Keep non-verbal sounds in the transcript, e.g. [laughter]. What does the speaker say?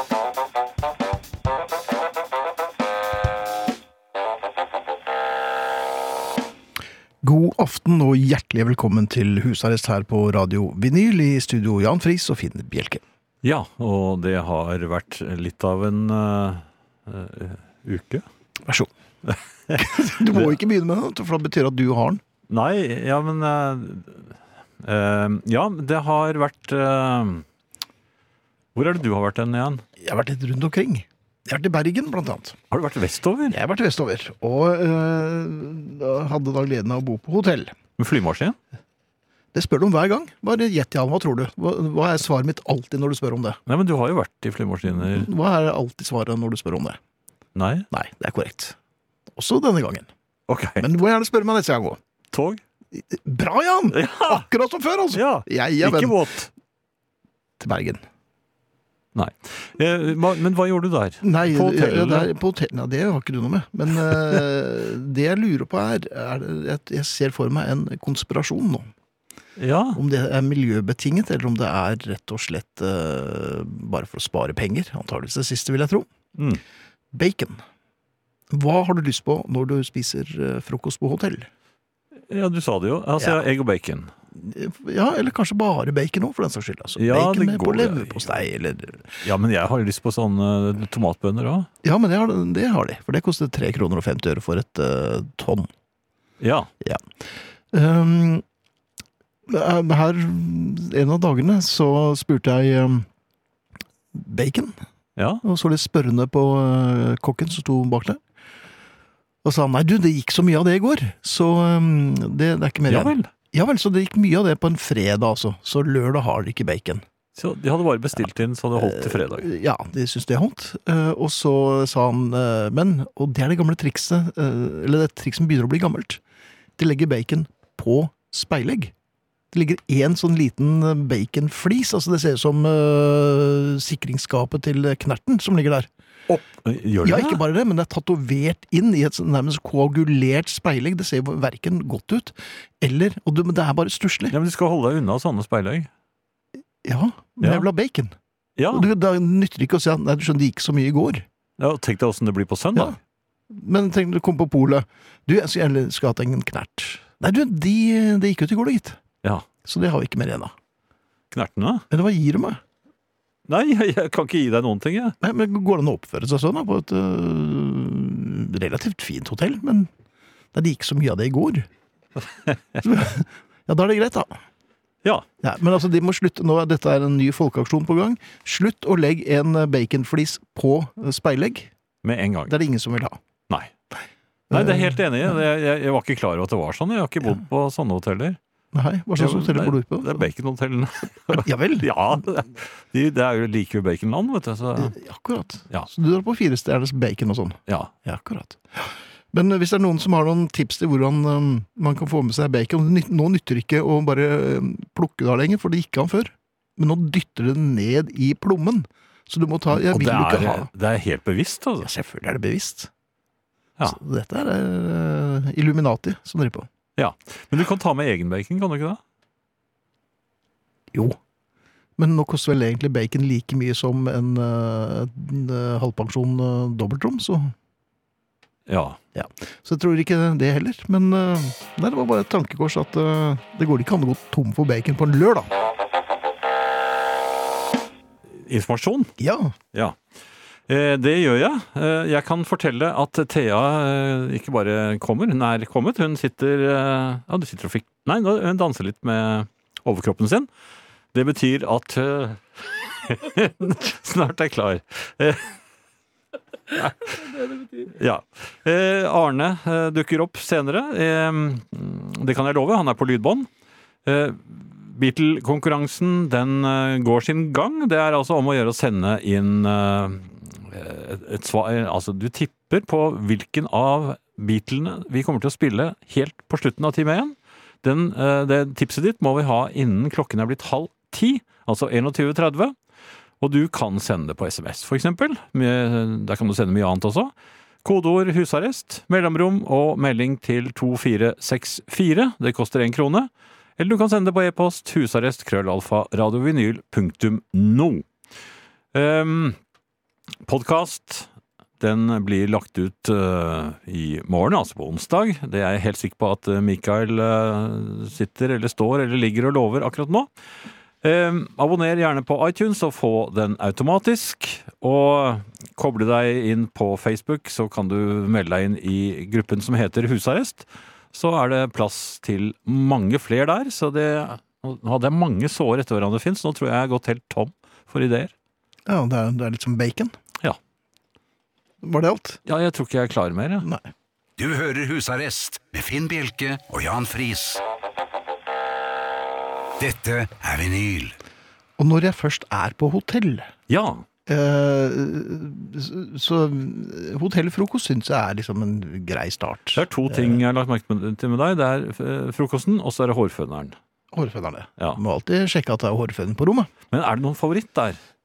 God aften og hjertelig velkommen til husarrest her på Radio Vinyl i studio Jan Friis og Finn Bjelke. Ja, og det har vært litt av en eh, eh, uke. Vær så god. [laughs] Du må ikke begynne med den, for det betyr at du har den. Nei, ja, men eh, eh, Ja, det har vært eh, Hvor er det du har vært hen igjen? Jeg har vært litt rundt omkring. Jeg har vært i Bergen, blant annet. Har du vært vestover? Jeg har vært vestover, og øh, da hadde da gleden av å bo på hotell. Med flymaskin? Det spør du om hver gang. Bare gjett, Jan, hva tror du? Hva, hva er svaret mitt alltid når du spør om det? Nei, men du har jo vært i flymaskiner. Hva er alltid svaret når du spør om det? Nei? Nei, det er korrekt. Også denne gangen. Ok. Men du må gjerne spørre meg neste gang òg. Tog? Bra, Jan! Ja! Akkurat som før, altså! [laughs] ja. Jeg er Ikke venn båt. til Bergen. Nei. Eh, hva- men hva gjorde du der? Nei, På hotellet? ja, det er- på hotell, nei, det har ikke du noe med. [laughs] Men eh, det jeg lurer på er, er det- at Jeg ser for meg en konspirasjon nå. Ja. Om det er miljøbetinget, eller om det er rett og slett eh, bare for å spare penger. Antakeligvis det siste, vil jeg tro. Mm. Bacon. Hva har du lyst på når du spiser eh, frokost på hotell? ja, du sa det jo. Altså, Ja. egg og bacon. Eh, Ja, eller kanskje bare bacon òg, for den saks skyld. Altså. Ja, bacon det med på går- leverpostei, eller Ja, men jeg har jo lyst på sånne tomatbønner òg. Ja, men det har, det har de. For det koster 3 kroner og 50 øre for et eh, tonn. Ja. Um, her en av dagene så spurte jeg um, bacon, Ja. og så litt spørrende på uh, kokken som sto bak der. Og sa han, nei du, det gikk så mye av det i går, så um, det, det er ikke mer ja igjen. vel. Ja vel, så det gikk mye av det på en fredag altså. Så lørdag har de ikke bacon. Så de hadde bare bestilt inn, så hadde holdt til fredag. Eh, Ja, de syntes det holdt. Eh, Og så sa han eh, Men, og det er det gamle trikset eh, Eller det trikset som begynner å bli gammelt. De legger bacon på speilegg. Det ligger én sånn liten baconflis. Altså det ser ut som eh, sikringsskapet til Knerten som ligger der. Gjør de Ja, det? ikke bare det, men det er tatovert inn i et sånn nærmest koagulert speilegg. Det ser jo verken godt ut eller Og det, men det er bare stusslig. Ja, men Du skal holde deg unna sånne Ja, speilegg. men Ja. Ah. jeg vil ha bacon. Ja, Og du, da nytter det ikke å si at nei, du skjønner det gikk så mye i går. ja og Tenk deg åssen det blir på søndag. Men tenk, du kom på polet. Du, jeg skulle gjerne skulle hatt en knert. Nei, du, de, det gikk ut i går, da, gitt. Ja. Så det har vi ikke mer igjen av. Knertene? Eller hva gir du meg? Nei, [laughs] jeg, jeg kan ikke gi deg noen ting, jeg. Nei, men Går det an å oppføre seg sånn da, på et øh, relativt fint hotell? Men nei, det gikk så mye av det i [laughs] går. ja, da er det greit, da. Ja. Ja, men altså, de må slutte, nå er dette er en ny folkeaksjon på gang. Slutt å legge en øh, baconflis på øh, speilegg. Med en gang. Det er det ingen som vil ha. Nei. Nei, det er jeg helt enig i. Det- Jeg, jeg var ikke klar over at det var sånn. Jeg har ikke bodd på sånne hoteller. Nei, Hva slags Det- hotell bor du på? Det er baconhotellene. [laughs] Ja vel. Ja, de, det er jo like ved baconland, vet du. Så, Akkurat. Ja. Så du drar på firestjerners bacon og sånn? ja. Ja, akkurat. Men eh, hvis det er noen som har noen tips til hvordan um, man kan få med seg bacon nyt- Nå nytter det ikke å bare um, plukke det av lenger, for det gikk an før. Men nå dytter det ned i plommen. Så du må ta Jeg Og vil det jo ikke ha er, eh, det er helt bevisst, ja, altså. Selvfølgelig er det bevisst. Ja. Så dette er uh, Illuminati som driver på. Men du kan ta med egen bacon, kan du ikke det? Jo. Men nå koster vel egentlig bacon like mye som en, uh, en uh, halvpensjon uh, dobbeltrom, så, Ja. så jeg tror ikke det heller. Men uh, nei, det var bare et tankekors at uh, det går ikke an å gå tom for bacon på en lørdag. Informasjon? Ja. Ja. Eh, Det gjør jeg. Eh, Jeg kan fortelle at Thea eh, ikke bare kommer, hun er kommet. Hun sitter eh, Ja, du sitter og fikk Nei, nå- hun danser litt med overkroppen sin. Det betyr at eh, [laughs] hun snart er klar. Eh, Ja. Eh, Arne eh, dukker opp senere. Eh, mm, Det kan jeg love. Han er på lydbånd. Eh, Beatle-konkurransen den eh, går sin gang. Det er altså om å gjøre å sende inn eh, et, et svar eh, Altså, du tipper på hvilken av Beatlene vi kommer til å spille helt på slutten av time 1. Den, eh, det tipset ditt må vi ha innen klokken er blitt halv ti, altså 21.30. Og du kan sende det på SMS, for eksempel. Med, der kan du sende mye annet også. Kodeord 'husarrest', mellomrom og melding til 2464. Det koster én krone. Eller du kan sende det på e-post husarrest krøllalfa radiovinyl punktum no. Um, Podkast den blir lagt ut eh, i morgen, altså på onsdag. Det er jeg helt sikker på at eh, Mikael eh, sitter eller står eller ligger og lover akkurat nå. Eh, abonner gjerne på iTunes og få den automatisk. Og koble deg inn på Facebook, så kan du melde deg inn i gruppen som heter Husarrest. Så er det plass til mange flere der. Så det Nå hadde jeg mange sår etter hverandre, Finn, så nå tror jeg jeg har gått helt tom for ideer. Ja, det er, det er litt som bacon. Ja. Var det alt? Ja, jeg tror ikke jeg klarer mer, jeg. Nei. Du hører Husarrest med Finn Bjelke og Jan Friis. Dette er vinyl. Og når jeg først er på hotell Ja. eh, så- Så hotellfrokost syns jeg er liksom en grei start. Det er to ting jeg har lagt merke med- til med deg. Det er eh, frokosten, og så er det hårføneren. Hårfønerne. Ja. Må alltid sjekke at det er hårføn på rommet. Men er det noen favoritt der?